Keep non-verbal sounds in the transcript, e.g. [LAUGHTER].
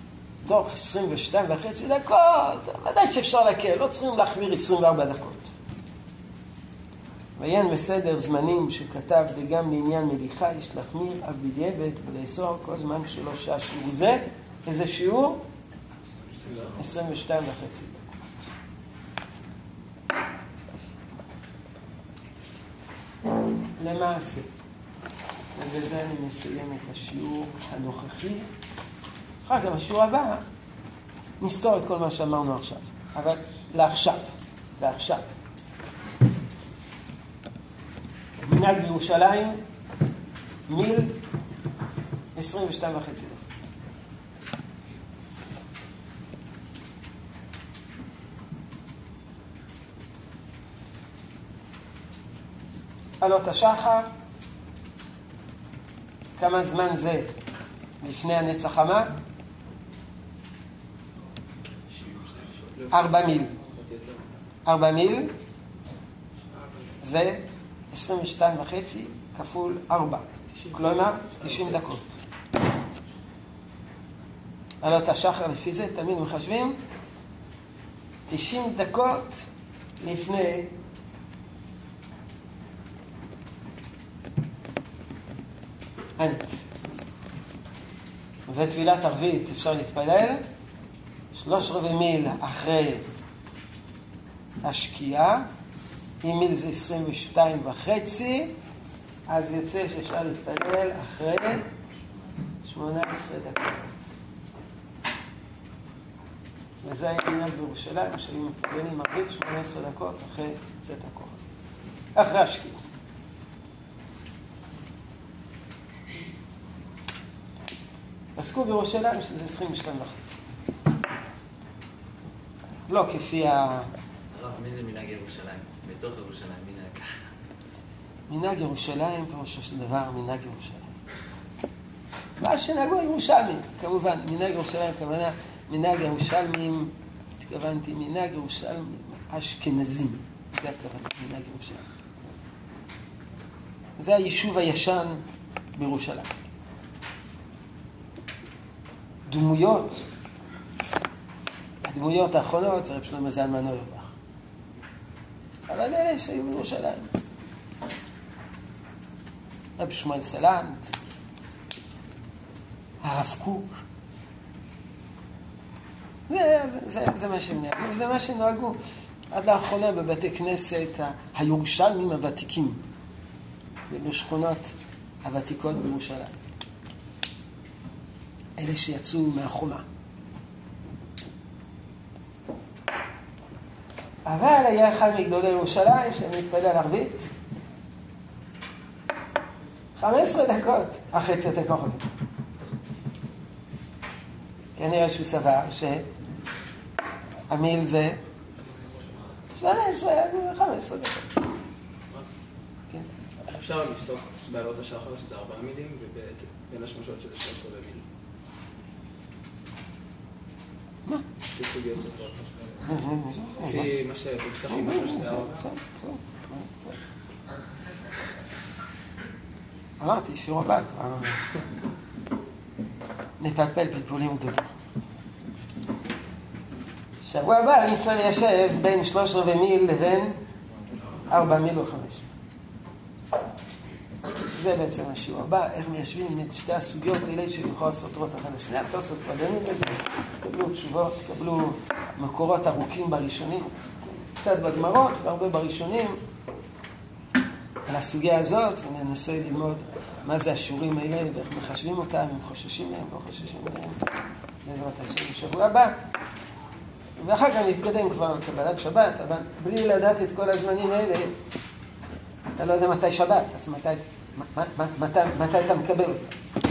תוך 22 וחצי דקות, ודאי שאפשר להקל, לא צריכים להחמיר 24 דקות. ויין בסדר זמנים שכתב וגם לעניין מליחה יש להחמיר אף בדיעבד ולאסור כל זמן שלא שעה שיעור זה. איזה שיעור? 22 וחצי. למעשה, ובזה אני מסיים את השיעור הנוכחי. אחר כך בשיעור הבא נסתור את כל מה שאמרנו עכשיו. אבל לעכשיו, לעכשיו. מנהג בירושלים, מיל 22 וחצי דקות. עלות השחר, כמה זמן זה לפני הנץ החמה? ארבע מיל. ארבע מיל זה 22 וחצי כפול 4, כלומר 90 דקות. עלות השחר לפי זה תמיד מחשבים 90 דקות לפני הנץ. וטבילת ערבית אפשר להתפלל שלוש רבעי מיל אחרי השקיעה אם מיל זה 22 וחצי, אז יוצא שאפשר להתפלל אחרי 18 דקות. וזה העניין בירושלים, שהיו מתפללים ערבית 18 דקות אחרי צאת הכוח. אחרי השקיעה. פסקו בירושלים שזה 22 וחצי. לא כפי מי זה מנהג ירושלים? בתוך ירושלים, מנהג. [LAUGHS] מנהג ירושלים, פירושו של דבר, מנהג ירושלים. מה שנהגו הירושלמים, כמובן, מנהג ירושלים, הכוונה, מנהג ירושלמים, התכוונתי, מנהג ירושלמים אשכנזים, זה הכוונה, מנהג ירושלים. זה היישוב הישן בירושלים. דמויות, הדמויות האחרונות זה רב שלמה זלמן אוירבך. אבל אלה שהיו בירושלים. רב שמואל סלנט, הרב קוק. זה, זה, זה, זה מה שהם נהגו, וזה מה שנהגו עד לאחרונה בבתי כנסת הירושלמים הוותיקים, בשכונות הוותיקות בירושלים. אלה שיצאו מהחומה. אבל היה אחד מגדולי ירושלים שמתפלל ערבית 15 דקות אחרי צאת הכוכבים. כנראה שהוא סבר שהמיל זה 18 עד 15 דקות. כן. אפשר לפסוק בעלות השחר שזה ארבעה מילים, ובין השמשות שזה שלוש רבעי מיל. מה? שתי סוגיות סותרות. לפי מה שבפסחים, מה שזה ארבע. אמרתי, שיעור הבא כבר נפלפל פלפולים גדולים. שבוע הבא אני צריך ליישב בין שלוש רבעי מיל לבין ארבע מיל וחמש. זה בעצם השיעור הבא, איך מיישבים את שתי הסוגיות האלה שלכאורה סותרות אחת לשנייה. התוספות כבר דנים בזה, תקבלו תשובות, תקבלו מקורות ארוכים בראשונים, קצת בגמרות והרבה בראשונים. על הסוגיה הזאת, וננסה ללמוד מה זה השיעורים האלה ואיך מחשבים אותם, אם חוששים מהם, לא חוששים מהם, בעזרת השם בשבוע הבא. ואחר כך נתקדם כבר לקבלת שבת, אבל בלי לדעת את כל הזמנים האלה, אתה לא יודע מתי שבת, אז מתי, מתי, אתה מקבל.